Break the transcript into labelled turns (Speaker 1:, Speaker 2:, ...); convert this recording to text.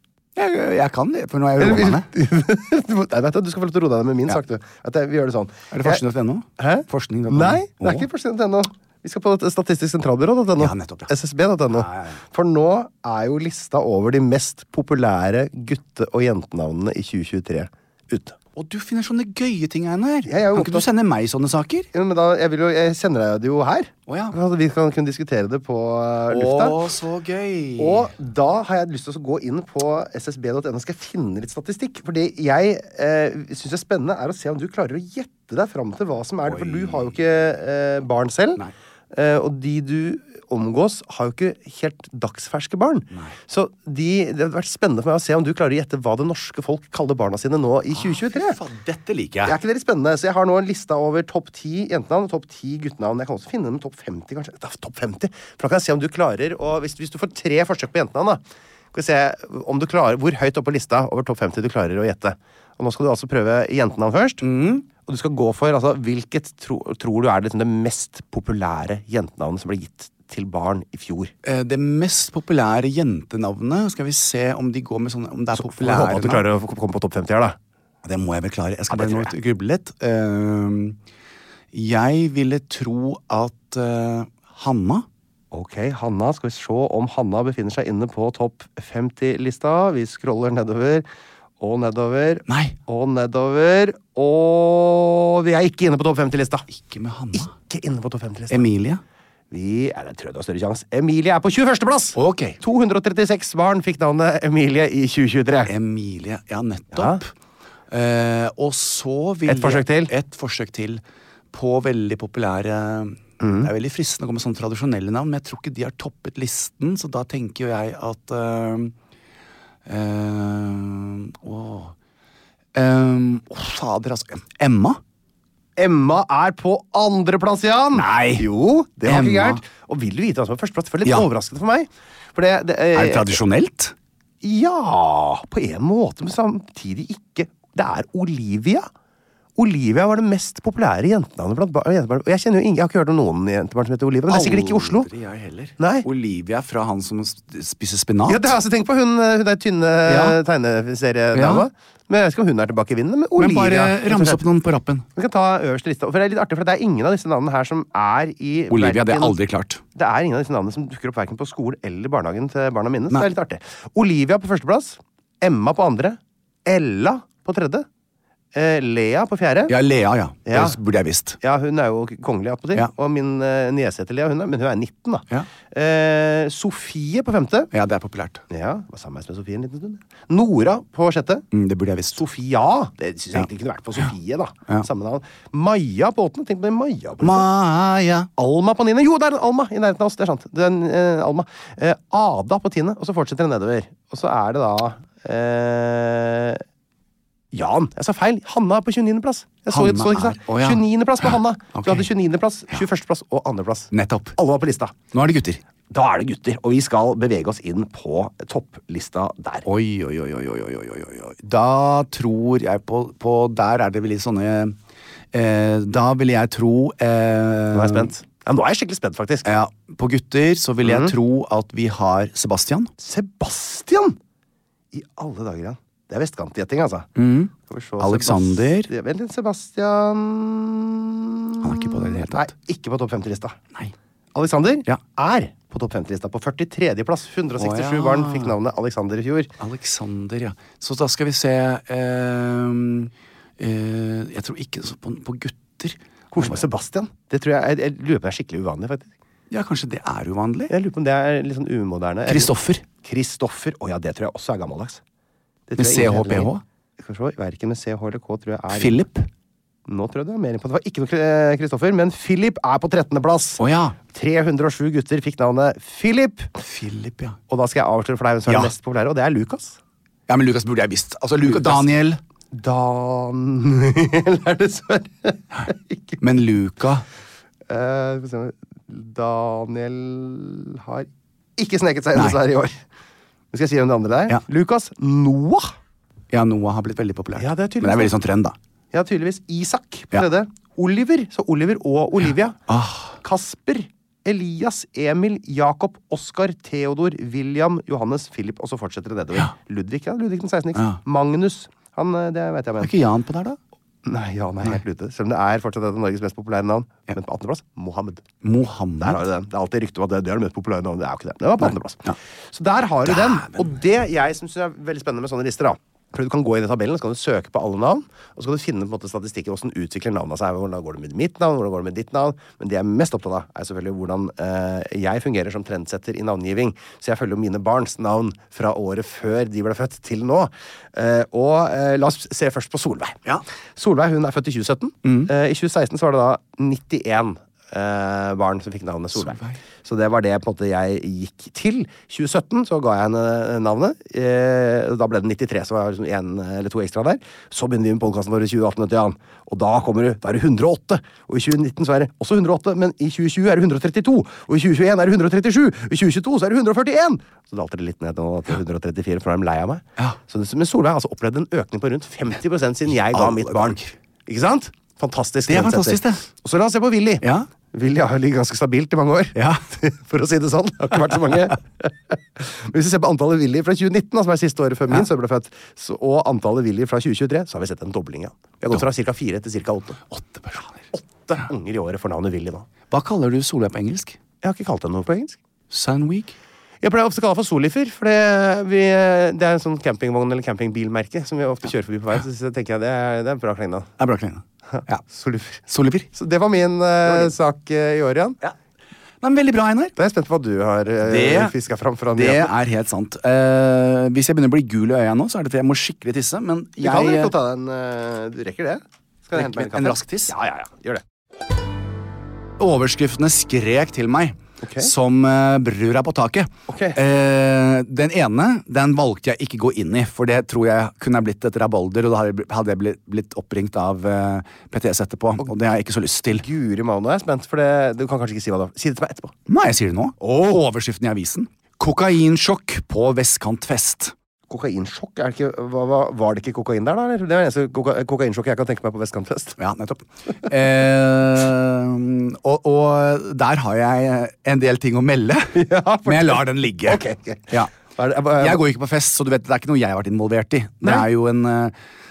Speaker 1: Jeg, jeg kan det, for nå er jeg roa meg ned.
Speaker 2: du, må- nei, vet du, du skal få lov til å roe deg ned med min
Speaker 1: Ja.
Speaker 2: sak, du. Vet du, vi gjør det sånn.
Speaker 1: Er det forskning.no?
Speaker 2: Hæ?
Speaker 1: Forskning.no?
Speaker 2: Nei, det er
Speaker 1: Å.
Speaker 2: ikke forskning.no. Vi skal på Statistisk sentralbyrå.no.
Speaker 1: Ja, nettopp, ja.
Speaker 2: SSB.no.
Speaker 1: ja, ja.
Speaker 2: For nå er jo lista over de mest populære gutte- og jentenavnene i 2023 ute.
Speaker 1: Og du finner sånne gøye ting, Einar.
Speaker 2: jeg er jo
Speaker 1: Kan ikke
Speaker 2: opptatt-
Speaker 1: du sende meg sånne saker?
Speaker 2: Jo, men da, jeg, vil jo, jeg sender deg det jo her.
Speaker 1: Å, ja.
Speaker 2: Altså, vi kan kunne diskutere det på eh, lufta.
Speaker 1: Å, så gøy.
Speaker 2: Og da har jeg lyst til å gå inn på ssb.no skal jeg finne litt statistikk. For det jeg eh, syns er spennende, er å se om du klarer å gjette deg fram til hva som er det. For du har jo ikke eh, barn selv.
Speaker 1: Nei.
Speaker 2: Eh, og de du omgås, har jo ikke helt dagsferske barn. Så de, det hadde vært spennende for meg å se om du klarer å gjette hva det norske folk kaller barna sine nå i 2023.
Speaker 1: Ah, Fy faen, dette liker
Speaker 2: Det
Speaker 1: jeg.
Speaker 2: er ikke veldig spennende, så jeg har nå en lista over topp 10 jentenavn og topp 10 guttenavn. Jeg kan også finne dem topp 50, kanskje. Da, topp 50. For da kan jeg se om du klarer å hvis, hvis du får tre forsøk på jentenavn, da, skal vi se om du klarer, hvor høyt oppe på lista over topp 50 du klarer å gjette. Og nå skal du altså prøve jentenavn først. Og du skal gå for altså, hvilket tro, tror du er liksom det mest populære jentenavnet som ble gitt til barn i fjor.
Speaker 1: Eh, Det mest populære jentenavnet, skal vi se om de går med sånne Om det er
Speaker 2: Får vi håpe
Speaker 1: populære
Speaker 2: at du
Speaker 1: navn.
Speaker 2: klarer å komme på topp 50 her, da.
Speaker 1: Det må jeg vel klare. Jeg skal
Speaker 2: Ja, det
Speaker 1: bare nå
Speaker 2: tror jeg.
Speaker 1: gruble litt. Ehm, jeg ville tro at eh, Hanna
Speaker 2: Ok, Hanna. Skal vi se om Hanna befinner seg inne på topp 50-lista. Vi scroller nedover og nedover
Speaker 1: Nei.
Speaker 2: og nedover. Og vi er ikke inne på topp 50-lista!
Speaker 1: Ikke med Hanna.
Speaker 2: Ikke inne på topp 50-lista.
Speaker 1: Emilie.
Speaker 2: Vi er det tror jeg du har større sjanse. Emilie er på 21.-plass!
Speaker 1: Ok.
Speaker 2: 236 barn fikk navnet Emilie i 2023.
Speaker 1: Emilie, ja, nettopp. Eh, og så vil
Speaker 2: Et forsøk til.
Speaker 1: Jeg, et forsøk til på veldig populære
Speaker 2: Mhm.
Speaker 1: Det er veldig fristende å komme med sånne tradisjonelle navn, men jeg tror ikke de har toppet listen, så da tenker jo jeg at eh, eh, åh. Eh, åh, fader, altså. Emma?
Speaker 2: Emma er på andreplass, Jan!
Speaker 1: Nei.
Speaker 2: Jo, det var ikke
Speaker 1: Emma.
Speaker 2: gærent. Og vil du vite hva som er førsteplass? Det var litt
Speaker 1: Ja.
Speaker 2: overraskende for meg. For det, det, eh,
Speaker 1: Er det tradisjonelt?
Speaker 2: Ja, på en måte, men samtidig ikke. Det er Olivia. Olivia var det mest populære jentenavnet blant bar- jentebarn. Og jeg kjenner jo ingen, jeg har ikke hørt om noen jentebarn som heter Olivia. Men det er sikkert ikke i Oslo.
Speaker 1: Aldri jeg heller.
Speaker 2: Nei.
Speaker 1: Olivia fra han som sp- spiser spinat.
Speaker 2: Ja, det har jeg også tenkt på. Hun, eh, hun der tynne
Speaker 1: Ja.
Speaker 2: eh, tegneseriedama.
Speaker 1: Ja.
Speaker 2: Men jeg vet ikke om hun er tilbake i vinden. Men
Speaker 1: Men
Speaker 2: Olivia.
Speaker 1: bare ramse opp noen på rappen.
Speaker 2: Vi kan ta øverste lista. For det er litt artig, for det er ingen av disse navnene her som er i
Speaker 1: Olivia, det er
Speaker 2: verken-
Speaker 1: aldri klart.
Speaker 2: Det er ingen av disse navnene som dukker opp verken på skolen eller barnehagen til barna mine. Så
Speaker 1: Nei.
Speaker 2: det er litt artig. Olivia på førsteplass. Emma på andre. Ella på tredje. Eh, Lea på fjerde.
Speaker 1: Ja, Lea, ja.
Speaker 2: Ja.
Speaker 1: Det burde jeg visst.
Speaker 2: Ja, hun er jo kongelig attpåtil.
Speaker 1: Ja.
Speaker 2: Og min eh, niese heter Lea, hun er, men hun er 19, da.
Speaker 1: Ja.
Speaker 2: Eh, Sofie på femte.
Speaker 1: Ja, det er populært.
Speaker 2: Ja, var sammen med Sofie en liten stund. Nora på sjette.
Speaker 1: Mm, det burde jeg visst.
Speaker 2: Sofia! Det syns jeg egentlig kunne vært på Sofie, da.
Speaker 1: Ja.
Speaker 2: Samme navn. Maja på åttende. Tenk på det, Maja på
Speaker 1: Maja.
Speaker 2: Alma på niende. Jo, det er en Alma i nærheten av oss! Det er sant. Den, eh, Alma. Eh, Ada på tiende, og så fortsetter det nedover. Og så er det da eh, Jan. Jeg sa feil. Hanna er på 29. plass. Jeg så,
Speaker 1: Hanna
Speaker 2: så ikke
Speaker 1: er-
Speaker 2: sant?
Speaker 1: Å, ja.
Speaker 2: 29. plass på Hanna.
Speaker 1: Ok.
Speaker 2: Du hadde 29. plass, 21. plass og 2. plass.
Speaker 1: Nettopp.
Speaker 2: Alle var på lista.
Speaker 1: Nå er det gutter.
Speaker 2: Da er det gutter, og vi skal bevege oss inn på topplista der.
Speaker 1: Oi, oi, oi, oi, oi, oi, oi, oi, oi. Da tror jeg på, på Der er det vel litt sånne eh, Da vil jeg tro eh,
Speaker 2: Nå er jeg spent. Mhm. Ja, nå er jeg skikkelig spent, faktisk.
Speaker 1: Ja, på gutter så vil jeg tro at vi har Sebastian.
Speaker 2: Sebastian! I alle dager, ja. Det er vestkantgjetting, altså. Skal vi se,
Speaker 1: Mm. Alexander.
Speaker 2: Sebasti- Vent litt, Sebastian Han
Speaker 1: er ikke på det i det hele tatt.
Speaker 2: Nei, ikke på topp 50-lista.
Speaker 1: Nei.
Speaker 2: Alexander
Speaker 1: Ja.
Speaker 2: er på topp 50-lista på 43. plass. 167
Speaker 1: Å, ja.
Speaker 2: barn fikk navnet Alexander i fjor.
Speaker 1: Alexander, ja. Så da skal vi se ehm, eh, Jeg tror ikke så på, på gutter.
Speaker 2: Koselig med Sebastian. Det tror jeg, jeg, jeg lurer på om det er skikkelig uvanlig. faktisk.
Speaker 1: Ja, kanskje det er uvanlig?
Speaker 2: Jeg lurer på om det er litt sånn umoderne.
Speaker 1: Kristoffer.
Speaker 2: Kristoffer. Å ja, det tror jeg også er gammeldags. Det
Speaker 1: Med
Speaker 2: tror jeg ingen
Speaker 1: CHPH?
Speaker 2: heller- Skal vi se, Verken med CH eller K tror jeg er
Speaker 1: Philip.
Speaker 2: Nå tror jeg det er mer på Det var ikke noe Kri- eh, Kristoffer, men Philip er på 13. plass.
Speaker 1: Å ja.
Speaker 2: 307 gutter fikk navnet Philip.
Speaker 1: Philip, ja.
Speaker 2: Og da skal jeg avsløre for deg hvem som er
Speaker 1: Ja.
Speaker 2: den mest populære, og det er Lukas.
Speaker 1: Ja, men Lukas burde jeg visst. Altså, Lukas,
Speaker 2: Lukas.
Speaker 1: Daniel.
Speaker 2: Daniel er dessverre ikke
Speaker 1: Men Luca
Speaker 2: Eh, Skal vi se Daniel har ikke sneket seg inn
Speaker 1: Nei.
Speaker 2: dessverre i år. Men skal jeg si hvem det andre er?
Speaker 1: Ja.
Speaker 2: Lukas Noah.
Speaker 1: Ja, Noah har blitt veldig populær.
Speaker 2: Ja, det er tydeligvis
Speaker 1: men det er veldig sånn trend, da.
Speaker 2: Ja, tydeligvis. Isak på
Speaker 1: Ja.
Speaker 2: tredje. Oliver. Så Oliver og Olivia.
Speaker 1: Ah,
Speaker 2: Kasper, Elias, Emil, Jakob, Oskar, Theodor, William, Johannes, Philip, og så fortsetter det nedover. Ludvig, ja. Ludvig den 16.
Speaker 1: Ja.
Speaker 2: Magnus. Han, eh, det vet jeg
Speaker 1: er
Speaker 2: hvem er.
Speaker 1: ikke Jan på der, da?
Speaker 2: Nei, ja, nei, helt ute. Selv om det er fortsatt et av Norges mest populære navn. Men på 18.-plass Mohammed.
Speaker 1: Mohammed.
Speaker 2: Der har du den. Det er alltid rykte om at det, det er det mest populære navnet. Det er jo ikke det. Det var på andreplass.
Speaker 1: Ja.
Speaker 2: Så der har du den. Og det jeg syns er veldig spennende med sånne lister, da. For Du kan gå inn i tabellen så kan du søke på alle navn, og så kan du finne på en måte statistikken hvordan utvikler navnene seg. Hvordan går det med mitt navn, hvordan går det med ditt navn? Men det jeg er mest opptatt av, er selvfølgelig hvordan eh, jeg fungerer som trendsetter i navngiving. Så jeg følger jo mine barns navn fra året før de ble født, til nå. Eh, og eh, la oss se først på Solveig.
Speaker 1: Ja. Mm.
Speaker 2: Solveig hun er født i 2017. Eh, I 2016 så var det da 91 eh, barn som fikk navnet Solveig.
Speaker 1: Solveig.
Speaker 2: Så det var det på en måte jeg gikk til. 2017 så ga jeg henne navnet. Eh, da ble det 93, så var det liksom en eller to ekstra der. Så begynner vi med podkasten vår i 2018, vet du, Jan. og da kommer du, da er det 108. Og i 2019 så er det også 108, men i 2020 er det 132. Og i 2021 er det 137. Og i 2022 så er det 141. Så dalte det litt ned nå til 134, for da er de lei av meg.
Speaker 1: Ja.
Speaker 2: Så det, men Solveig har altså opplevd en økning på rundt 50 siden jeg ga
Speaker 1: Alle
Speaker 2: mitt barn.
Speaker 1: dager.
Speaker 2: Ikke sant? Fantastisk.
Speaker 1: Det er
Speaker 2: trendsetter.
Speaker 1: fantastisk, det.
Speaker 2: Og så la oss se på Willy.
Speaker 1: Ja.
Speaker 2: Willy har jo ligget ganske stabilt i mange år.
Speaker 1: Ja.
Speaker 2: For å si det sånn. Det har ikke vært så mange. Men hvis vi ser på antallet Willy fra 2019, da, som er siste året før min sønn ble født, så, og antallet Willy fra 2023, så har vi sett en dobling. Ja. Vi har gått fra ca. fire til ca. åtte.
Speaker 1: Åtte personer.
Speaker 2: Åtte unger i året får navnet Willy nå.
Speaker 1: Hva kaller du Solveig på engelsk?
Speaker 2: Jeg har ikke kalt henne noe på engelsk.
Speaker 1: Sunweek?
Speaker 2: Jeg pleier ofte å kalle det for Solifer, for det, vi, det er en sånn campingvogn- eller campingbilmerke som vi ofte kjører forbi på vei. Så, så tenker jeg det er, det er en bra klengnavn.
Speaker 1: Det er bra kline. Ja.
Speaker 2: Solifer.
Speaker 1: Soliver.
Speaker 2: Så det var min eh, sak eh, i år, Jan.
Speaker 1: Nei, men veldig bra, Einar.
Speaker 2: Da er jeg spent på hva du har uh,
Speaker 1: Det-
Speaker 2: fiska fram. fra
Speaker 1: Det
Speaker 2: nyhetene.
Speaker 1: er helt sant. Eh, hvis jeg begynner å bli gul i øya nå, så er det fordi jeg må skikkelig tisse. Men
Speaker 2: Du kan vel
Speaker 1: jeg
Speaker 2: få ta deg en eh, Du rekker det? Skal jeg hente meg en
Speaker 1: en,
Speaker 2: kaffe?
Speaker 1: en rask tiss.
Speaker 2: Ja, ja, ja. Gjør det.
Speaker 1: Overskriftene skrek til meg.
Speaker 2: Ok.
Speaker 1: Som eh, brura på taket.
Speaker 2: Ok.
Speaker 1: Eh, den ene den valgte jeg ikke gå inn i, for det tror jeg kunne ha blitt et rabalder, og da hadde jeg bl- hadde jeg blitt, blitt oppringt av eh, PTS etterpå, og det har jeg ikke så lyst til.
Speaker 2: Guri malla, nå er jeg spent, for det, du kan kanskje ikke si hva det var. Si det til meg etterpå.
Speaker 1: Nei, jeg sier det nå. Overskriften i avisen. Kokainsjokk på vestkantfest.
Speaker 2: kokainsjokk? Er det ikke, hva, hva, var det ikke kokain der, da? Eller? Det er det eneste koka, kokainsjokket jeg kan tenke meg på Vestkantfest.
Speaker 1: Ja, nettopp. Eh, og, og der har jeg en del ting å melde, men jeg lar den ligge.
Speaker 2: Ok, ok.
Speaker 1: Ja.
Speaker 2: Hva er det- hva-
Speaker 1: Jeg går ikke på fest, så du vet, det er ikke noe jeg har vært involvert i. Det
Speaker 2: Nei.
Speaker 1: er jo en eh,